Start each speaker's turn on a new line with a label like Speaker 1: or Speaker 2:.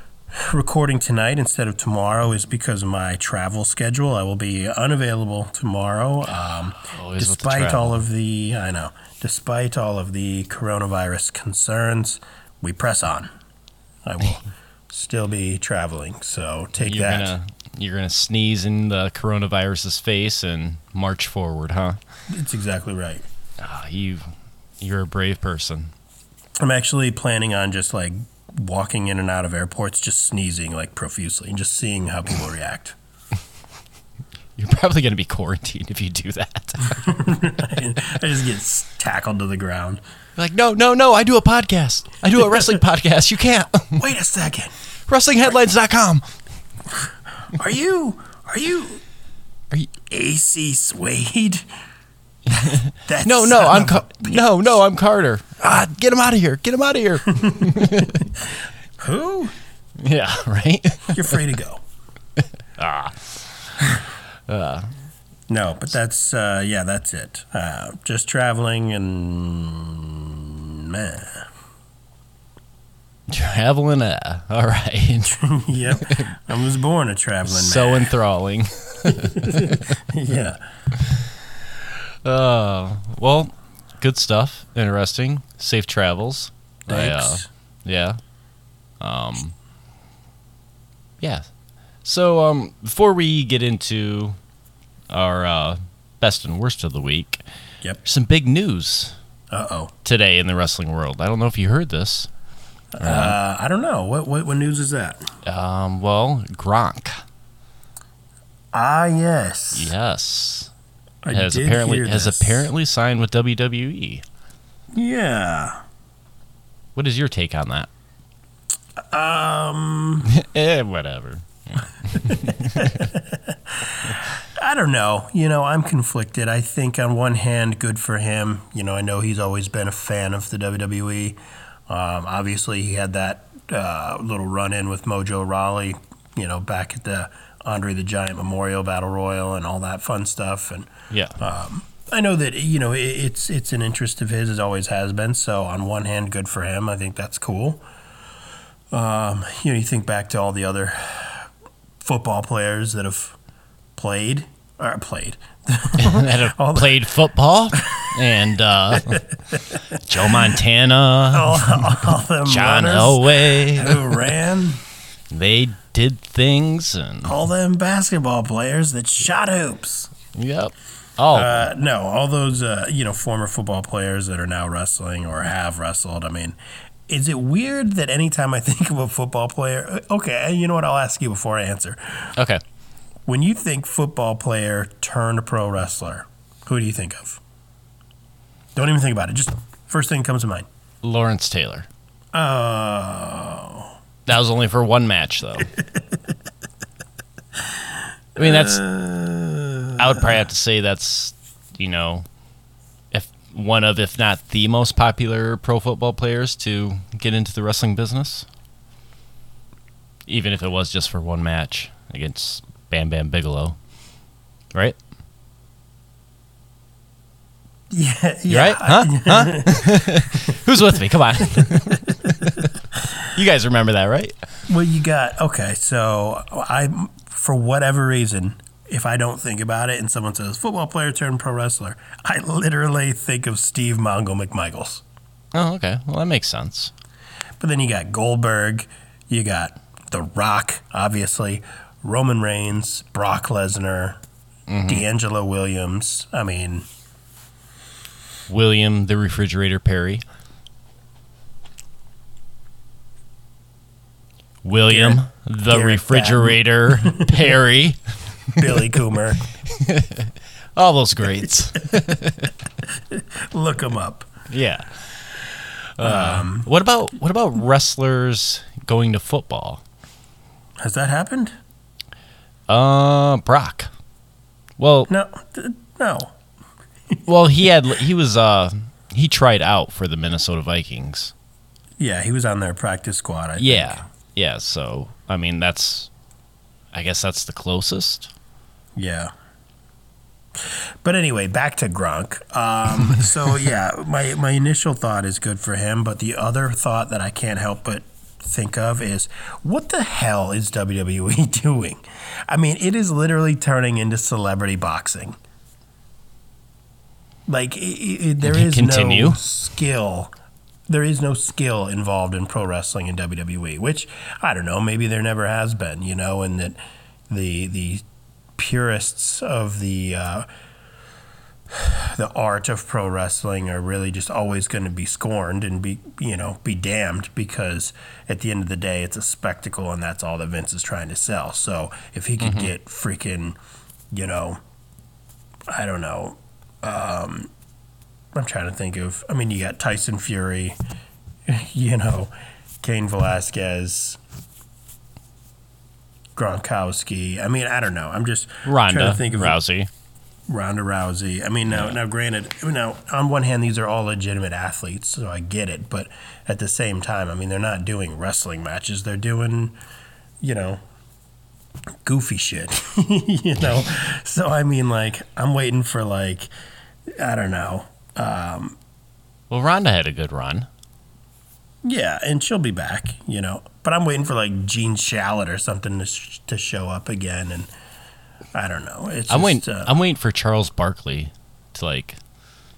Speaker 1: recording tonight instead of tomorrow is because of my travel schedule. I will be unavailable tomorrow. Um,
Speaker 2: Always with the
Speaker 1: despite all of the, I know, despite all of the coronavirus concerns, we press on. I will still be traveling, so take
Speaker 2: You're
Speaker 1: that.
Speaker 2: gonna you're gonna sneeze in the coronavirus's face and march forward, huh?
Speaker 1: It's exactly right.
Speaker 2: Ah, you you're a brave person.
Speaker 1: I'm actually planning on just like walking in and out of airports, just sneezing like profusely and just seeing how people react.
Speaker 2: You're probably gonna be quarantined if you do that.
Speaker 1: I just get tackled to the ground.
Speaker 2: like, no, no, no, I do a podcast. I do a wrestling podcast. You can't.
Speaker 1: Wait a second.
Speaker 2: WrestlingHeadlines.com.
Speaker 1: Are you are you
Speaker 2: Are you-
Speaker 1: AC Suede?
Speaker 2: No, no, I'm Car- no, no, I'm Carter. Ah, get him out of here. Get him out of here.
Speaker 1: who?
Speaker 2: yeah, right.
Speaker 1: You're free to go.
Speaker 2: ah,
Speaker 1: No, but that's uh, yeah, that's it. Uh, just traveling and meh.
Speaker 2: traveling. Uh, all right.
Speaker 1: yep, I was born a traveling Man.
Speaker 2: so enthralling.
Speaker 1: yeah,
Speaker 2: Uh, well, good stuff. Interesting. Safe travels.
Speaker 1: Thanks.
Speaker 2: yeah. Um. Yeah. So, um, before we get into our uh, best and worst of the week,
Speaker 1: Yep.
Speaker 2: some big news
Speaker 1: Uh oh.
Speaker 2: today in the wrestling world. I don't know if you heard this.
Speaker 1: Uh, I don't know. What, what what news is that?
Speaker 2: Um, well, Gronk,
Speaker 1: Ah, yes.
Speaker 2: yes,
Speaker 1: I
Speaker 2: has apparently has apparently signed with WWE.
Speaker 1: Yeah.
Speaker 2: What is your take on that?
Speaker 1: Um,
Speaker 2: eh, whatever.
Speaker 1: I don't know. You know, I'm conflicted. I think on one hand, good for him. You know, I know he's always been a fan of the WWE. Um, obviously, he had that uh, little run in with Mojo Rawley. You know, back at the Andre the Giant Memorial Battle Royal and all that fun stuff. And
Speaker 2: Yeah.
Speaker 1: I know that you know it, it's it's an interest of his, it always has been. So on one hand, good for him. I think that's cool. Um, you know, you think back to all the other football players that have played or played.
Speaker 2: that have
Speaker 1: All the-
Speaker 2: played football and uh, Joe Montana,
Speaker 1: all, all
Speaker 2: John
Speaker 1: runners
Speaker 2: Elway.
Speaker 1: who ran,
Speaker 2: They did things and
Speaker 1: all them basketball players that shot hoops.
Speaker 2: yep. Oh,
Speaker 1: Uh, no, all those uh, you know former football players that are now wrestling or have wrestled. I mean, is it weird that anytime I think of a football player, okay, you know what? I'll ask you before I answer.
Speaker 2: okay.
Speaker 1: When you think football player turned pro wrestler, who do you think of? Don't even think about it. Just first thing that comes to mind.
Speaker 2: Lawrence Taylor.
Speaker 1: Oh,
Speaker 2: That was only for one match though. I mean that's
Speaker 1: uh,
Speaker 2: I would probably have to say that's you know, if one of if not the most popular pro football players to get into the wrestling business. Even if it was just for one match against Bam Bam Bigelow, right?
Speaker 1: Yeah, yeah.
Speaker 2: right? Huh? Huh? Who's with me? Come on. you guys remember that, right?
Speaker 1: Well, you got okay. So I, for whatever reason, if I don't think about it, and someone says football player turned pro wrestler, I literally think of Steve Mongo McMichaels.
Speaker 2: Oh, okay. Well, that makes sense.
Speaker 1: But then you got Goldberg, you got The Rock, obviously, Roman Reigns, Brock Lesnar, mm-hmm. DeAngelo Williams. I mean,
Speaker 2: William the Refrigerator Perry. William
Speaker 1: Garrett-
Speaker 2: the
Speaker 1: Garrett
Speaker 2: Refrigerator Perry.
Speaker 1: Billy Coomer.
Speaker 2: All those greats.
Speaker 1: Look them up.
Speaker 2: yeah. Um, what about what about wrestlers going to football?
Speaker 1: Has that happened?
Speaker 2: Uh, Brock. Well,
Speaker 1: No, th- no.
Speaker 2: well, he had he was uh he tried out for the Minnesota Vikings.
Speaker 1: Yeah, he was on their practice squad. I
Speaker 2: Yeah,
Speaker 1: think.
Speaker 2: Yeah. So I mean, that's I guess that's the closest.
Speaker 1: Yeah. But anyway, back to Gronk. Um, so yeah, my my initial thought is good for him, but the other thought that I can't help but think of is what the hell is WWE doing? I mean, it is literally turning into celebrity boxing. Like i i there is
Speaker 2: Continue.
Speaker 1: no skill. There is no skill involved in pro wrestling in WWE, which I don't know. Maybe there never has been, you know, and that the the purists of the uh, the art of pro wrestling are really just always going to be scorned and be you know be damned because at the end of the day it's a spectacle and that's all that Vince is trying to sell. So if he could get freaking you know I don't know um, I'm trying to think of I mean you got Tyson Fury you know Cain Velasquez Gronkowski. I mean, I don't know. I'm just trying
Speaker 2: Ronda
Speaker 1: to think of
Speaker 2: Rousey.
Speaker 1: Ronda Rousey. I mean, now, now, granted, now on one hand, these are all legitimate athletes, so I get it. But at the same time, I mean, they're not doing wrestling matches. They're doing, you know, goofy shit. you know, so I mean, like, I'm waiting for like, I don't know. Um,
Speaker 2: Well, Ronda had a good run.
Speaker 1: yeah, and she'll be back. You know, but I'm waiting for like Gene Shalit or something to sh- to show up again, and I don't know. It's
Speaker 2: I'm
Speaker 1: just,
Speaker 2: waiting.
Speaker 1: uh,
Speaker 2: I'm waiting for Charles Barkley to like